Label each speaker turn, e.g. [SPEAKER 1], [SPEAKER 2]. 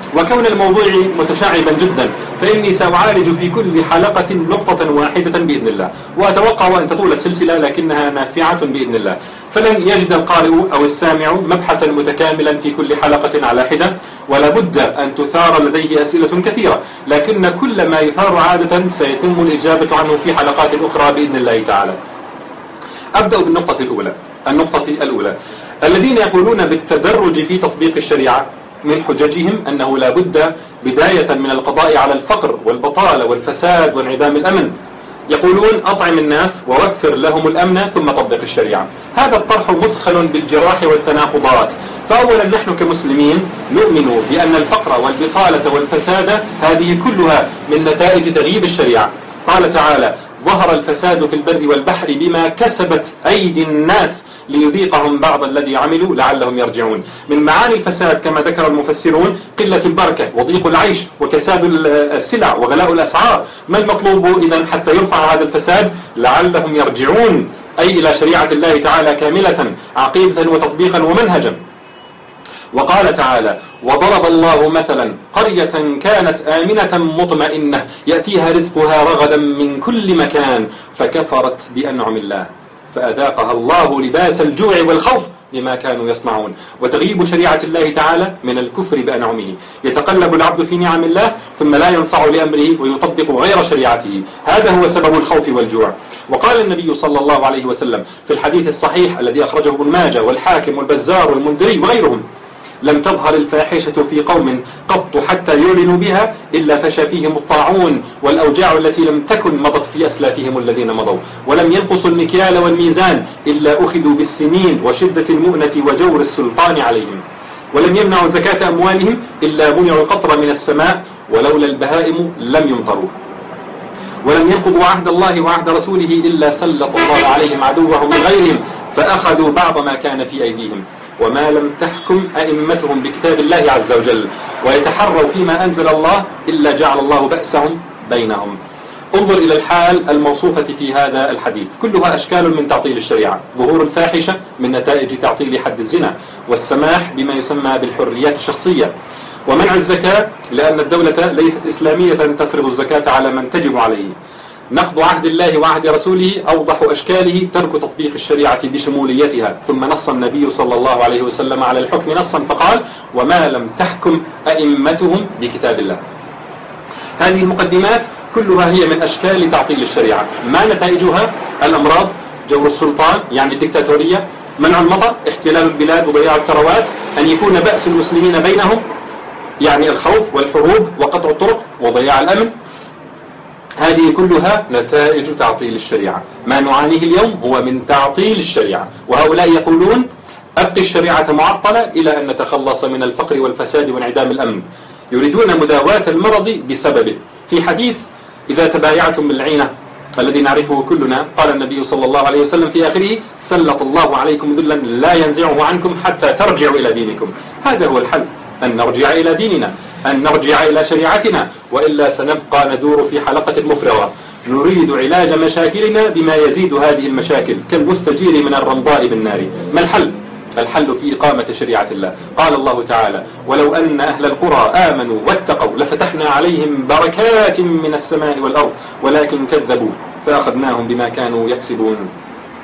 [SPEAKER 1] وكون الموضوع متشعبا جدا فإني سأعالج في كل حلقة نقطة واحدة بإذن الله وأتوقع أن تطول السلسلة لكنها نافعة بإذن الله. فلن يجد القارئ أو السامع مبحثا متكاملا في كل حلقة على حدة ولا بد أن تثار لديه أسئلة كثيرة لكن كل ما يثار عادة سيتم الإجابة عنه في حلقات أخرى بإذن الله تعالى. أبدأ بالنقطة الأولى النقطة الأولى. الذين يقولون بالتدرج في تطبيق الشريعة من حججهم أنه لا بد بداية من القضاء على الفقر والبطالة والفساد وانعدام الأمن. يقولون أطعم الناس ووفر لهم الأمن ثم طبق الشريعة. هذا الطرح مثخل بالجراح والتناقضات. فأولا نحن كمسلمين نؤمن بأن الفقر والبطالة والفساد هذه كلها من نتائج تغييب الشريعة. قال تعالى ظهر الفساد في البر والبحر بما كسبت أيدي الناس ليذيقهم بعض الذي عملوا لعلهم يرجعون. من معاني الفساد كما ذكر المفسرون قلة البركة وضيق العيش وكساد السلع وغلاء الأسعار. ما المطلوب إذا حتى يرفع هذا الفساد؟ لعلهم يرجعون. أي إلى شريعة الله تعالى كاملة عقيدة وتطبيقا ومنهجا. وقال تعالى وضرب الله مثلا قرية كانت آمنة مطمئنة يأتيها رزقها رغدا من كل مكان فكفرت بأنعم الله فأذاقها الله لباس الجوع والخوف بما كانوا يصنعون. وتغيب شريعة الله تعالى من الكفر بأنعمه. يتقلب العبد في نعم الله ثم لا ينصع لأمره ويطبق غير شريعته. هذا هو سبب الخوف والجوع. وقال النبي صلى الله عليه وسلم في الحديث الصحيح الذي أخرجه ابن ماجه والحاكم والبزار والمنذري وغيرهم لم تظهر الفاحشة في قوم قط حتى يعلنوا بها إلا فشى فيهم الطاعون والأوجاع التي لم تكن مضت في أسلافهم الذين مضوا. ولم ينقصوا المكيال والميزان إلا أخذوا بالسنين وشدة المؤنة وجور السلطان عليهم. ولم يمنعوا زكاة أموالهم إلا منعوا القطر من السماء ولولا البهائم لم يمطروا. ولم ينقضوا عهد الله وعهد رسوله إلا سلط الله عليهم عدوهم من غيرهم فأخذوا بعض ما كان في أيديهم. وما لم تحكم أئمتهم بكتاب الله عز وجل ويتحروا فيما أنزل الله إلا جعل الله بأسهم بينهم. انظر إلى الحال الموصوفة في هذا الحديث. كلها أشكال من تعطيل الشريعة. ظهور الفاحشة من نتائج تعطيل حد الزنا والسماح بما يسمى بالحريات الشخصية. ومنع الزكاة لأن الدولة ليست إسلامية تفرض الزكاة على من تجب عليه. نقض عهد الله وعهد رسوله أوضح أشكاله ترك تطبيق الشريعة بشموليتها. ثم نص النبي صلى الله عليه وسلم على الحكم نصا فقال وما لم تحكم أئمتهم بكتاب الله. هذه المقدمات كلها هي من أشكال تعطيل الشريعة. ما نتائجها؟ الأمراض جور السلطان يعني الدكتاتورية منع المطر احتلال البلاد وضياع الثروات أن يكون بأس المسلمين بينهم يعني الخوف والحروب وقطع الطرق وضياع الأمن. هذه كلها نتائج تعطيل الشريعة. ما نعانيه اليوم هو من تعطيل الشريعة. وهؤلاء يقولون أبقي الشريعة معطلة إلى أن نتخلص من الفقر والفساد وانعدام الأمن. يريدون مداواة المرض بسببه. في حديث إذا تبايعتم بالعينة الذي نعرفه كلنا قال النبي صلى الله عليه وسلم في آخره سلط الله عليكم ذلا لا ينزعه عنكم حتى ترجعوا إلى دينكم. هذا هو الحل أن نرجع إلى ديننا. أن نرجع إلى شريعتنا وإلا سنبقى ندور في حلقة مفرغة. نريد علاج مشاكلنا بما يزيد هذه المشاكل كالمستجير من الرمضاء بالنار. ما الحل؟ الحل في إقامة شريعة الله. قال الله تعالى ولو أن أهل القرى آمنوا واتقوا لفتحنا عليهم بركات من السماء والأرض ولكن كذبوا فأخذناهم بما كانوا يكسبون.